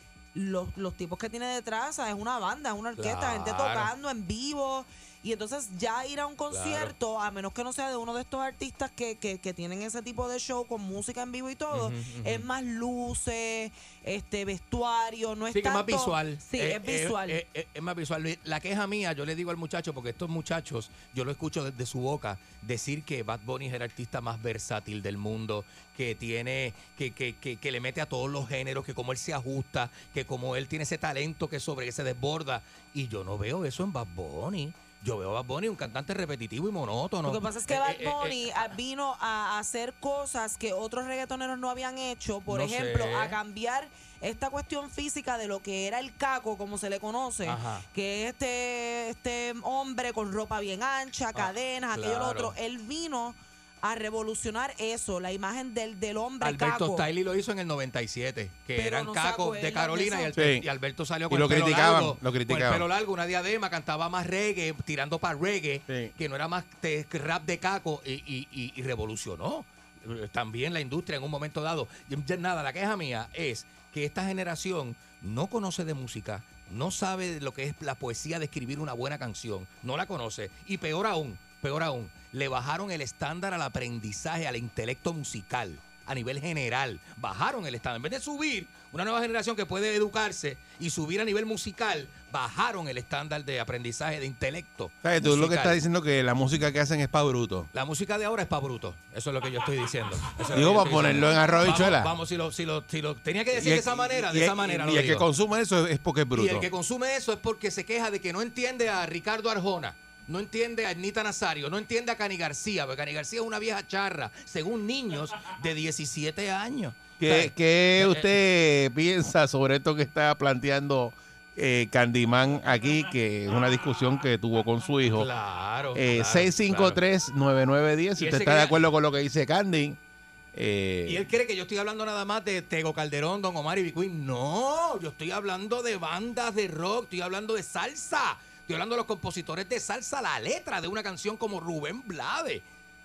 los, los tipos que tiene detrás, ¿sabes? es una banda, es una orquesta, gente Claro. tocando en vivo. Y entonces ya ir a un concierto, a menos que no sea de uno de estos artistas que, que, que tienen ese tipo de show con música en vivo y todo, Ujú, ujú. es más luces, este vestuario, no es Sí, que es más tanto- visual. Sí, Eh, es visual. eh, eh, es más visual. La queja mía, yo le digo al muchacho, porque estos muchachos, yo lo escucho desde su boca decir que Bad Bunny es el artista más versátil del mundo, que tiene, que, que, que, que le mete a todos los géneros, que como él se ajusta, que como él tiene ese talento que sobre, que se desborda. Y yo no veo eso en Bad Bunny. Yo veo a Bad Bunny un cantante repetitivo y monótono. Lo que pasa es que Eh, Bad eh, eh, Bunny ah, vino a hacer cosas que otros reggaetoneros no habían hecho. Por No ejemplo, sé. a cambiar esta cuestión física de lo que era el caco, como se le conoce, Ajá. que es este, este hombre con ropa bien ancha, cadenas, aquello lo Ah, claro. otro. Él vino a revolucionar eso, la imagen del, del hombre Alberto caco. Stiley lo hizo en el 97, que Pero eran no se cacos de acuerdan Carolina de y, eso. Alberto- Sí. y Alberto salió Y con lo el pelo criticaban, largo, lo Con criticaban. el pelo largo, una diadema, cantaba más reggae, tirando para reggae, Sí. que no era más te- rap de caco y, y- y- y revolucionó eh, también la industria en un momento dado. Y ya Nada, la queja mía es que esta generación no conoce de música, no sabe de lo que es la poesía de escribir una buena canción, no la conoce y peor aún, peor aún, le bajaron el estándar al aprendizaje, al intelecto musical a nivel general. Bajaron el estándar. En vez de subir, una nueva generación que puede educarse y subir a nivel musical, bajaron el estándar de aprendizaje, de intelecto. ¿Sabes? Tú lo que musical. estás diciendo que la música que hacen es para bruto. La música de ahora es para bruto. Eso es lo que yo estoy diciendo. Eso es lo Digo, que yo para estoy ponerlo en arroz y Vamos, bichuela. Vamos, si lo, si, lo, si lo tenía que decir Y de el- esa manera, de y- esa manera. Y, lo el que digo. consume eso es, es porque es bruto. Y el que consume eso es porque se queja de que no entiende a Ricardo Arjona. no entiende a Anita Nazario, no entiende a Cani García, porque Cani García es una vieja charra, según niños de 17 años. O ¿Qué, sea, qué eh, usted piensa sobre esto que está planteando eh, Candyman aquí, que es una discusión que tuvo con su hijo? Claro. Eh, claro, 653-9910, si Y él usted se está de queda- acuerdo con lo que dice Candy. eh, Y él cree que yo estoy hablando nada más de Tego Calderón, Don Omar y Bicuín. No, yo estoy hablando de bandas de rock, estoy hablando de salsa. Estoy hablando de los compositores de salsa, la letra de una canción como Rubén Blade.